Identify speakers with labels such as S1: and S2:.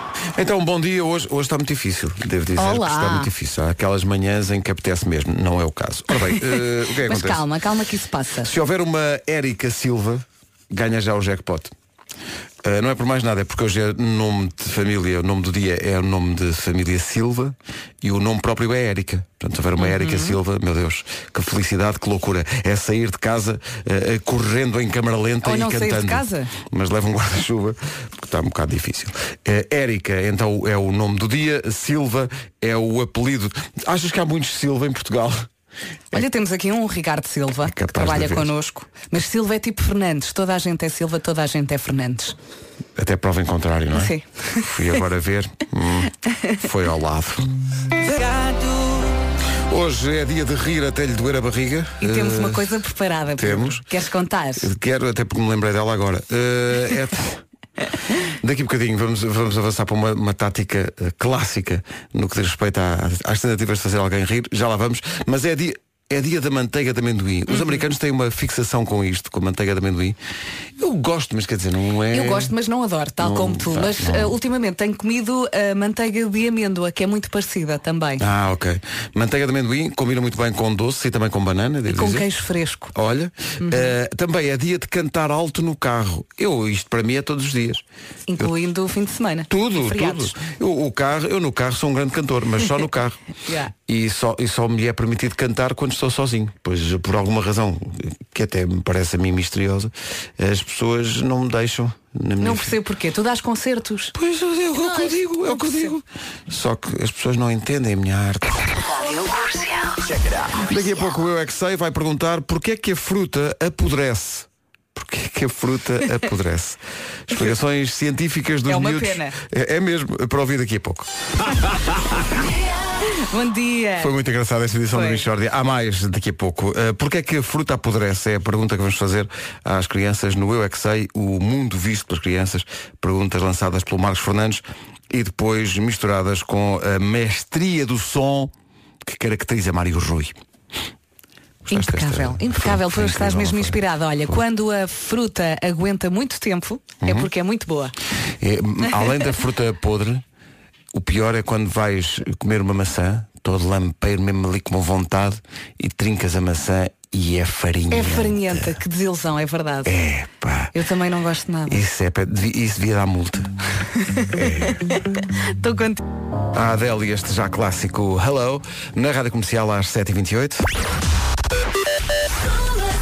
S1: Então, bom dia. Hoje, hoje está muito difícil. Devo dizer
S2: Olá.
S1: que está muito difícil. Há aquelas manhãs em que apetece mesmo. Não é o caso. Ora bem, eh, o que é que
S2: Mas
S1: acontece?
S2: calma, calma que isso passa.
S1: Se houver uma Érica Silva, ganha já o jackpot. Uh, não é por mais nada, é porque hoje é nome de família, o nome do dia é o nome de família Silva e o nome próprio é Érica. Portanto, se houver uma Érica Silva, meu Deus, que felicidade, que loucura. É sair de casa uh, correndo em câmara lenta
S2: Ou
S1: e cantando.
S2: casa.
S1: Mas leva um guarda-chuva, porque está um bocado difícil. Uh, Érica, então, é o nome do dia, Silva é o apelido. Achas que há muitos Silva em Portugal?
S2: Olha, temos aqui um Ricardo Silva
S1: É
S2: que trabalha connosco. Mas Silva é tipo Fernandes. Toda a gente é Silva, toda a gente é Fernandes.
S1: Até prova em contrário, não é?
S2: Sim.
S1: Fui agora ver. Hum, foi ao lado. Hoje é dia de rir até lhe doer a barriga.
S2: E temos
S1: Eh,
S2: uma coisa preparada.
S1: Temos.
S2: Queres contar?
S1: Quero, até porque me lembrei dela agora. Eh, é- Daqui a bocadinho vamos, vamos avançar para uma, uma tática eh, clássica no que diz respeito à- às tentativas de fazer alguém rir. Já lá vamos. Mas é dia. É dia da manteiga de amendoim.
S2: Uhum.
S1: Os americanos têm uma fixação com isto, com a manteiga de amendoim. Eu gosto, mas quer dizer, não é.
S2: Eu gosto, mas não adoro, tal
S1: Não,
S2: como tu.
S1: tá,
S2: mas eh, ultimamente tenho comido a manteiga de amêndoa, que é muito parecida também.
S1: Ah, ok. Manteiga de amendoim combina muito bem com doce e também com banana, devo
S2: com
S1: dizer.
S2: queijo fresco.
S1: Olha, eh, também é dia de cantar alto no carro. Eu, isto para mim é todos os dias.
S2: Incluindo o fim de semana.
S1: Tudo,
S2: E
S1: tudo. Eu, o carro, eu no carro sou um grande cantor, mas só no carro.
S2: Yeah.
S1: E só, e só me é permitido cantar quando estou sozinho. Pois por alguma razão, que até me parece a mim misteriosa, as pessoas não me deixam. Na minha
S2: Não
S1: fi-
S2: percebo porquê. Tu dás concertos.
S1: Pois é o que eu digo, é o que eu digo. Só que as pessoas não entendem a minha arte. Daqui a pouco o Eu é que sei vai perguntar porque é que a fruta apodrece. Porque é que a fruta apodrece? Explicações científicas dos
S2: É uma
S1: miúdos.
S2: pena.
S1: É, é mesmo, para ouvir daqui a pouco.
S2: Bom dia.
S1: Foi muito engraçada esta edição
S2: Foi.
S1: do Michordia. Há mais daqui a pouco. Uh, Porquê é que a fruta apodrece? É a pergunta que vamos fazer às crianças no Eu é que Sei, o mundo visto pelas crianças. Perguntas lançadas pelo Marcos Fernandes e depois misturadas com a mestria do som que caracteriza Mário Rui. Gostaste desta?
S2: Impecável, impecável,
S1: Foi
S2: tu estás mesmo
S1: foi?
S2: inspirado. Olha, quando a fruta aguenta muito tempo, é
S1: Uhum.
S2: porque é muito boa.
S1: É, além da fruta podre, o pior é quando vais comer uma maçã, todo lampeiro, mesmo ali com vontade, e trincas a maçã e é farinha.
S2: É farinhenta, que desilusão, é verdade.
S1: É, pá.
S2: Eu também não gosto de nada.
S1: Isso, é, isso devia dar multa.
S2: Estou contigo.
S1: A Adele este já clássico Hello, na rádio comercial às 7h28.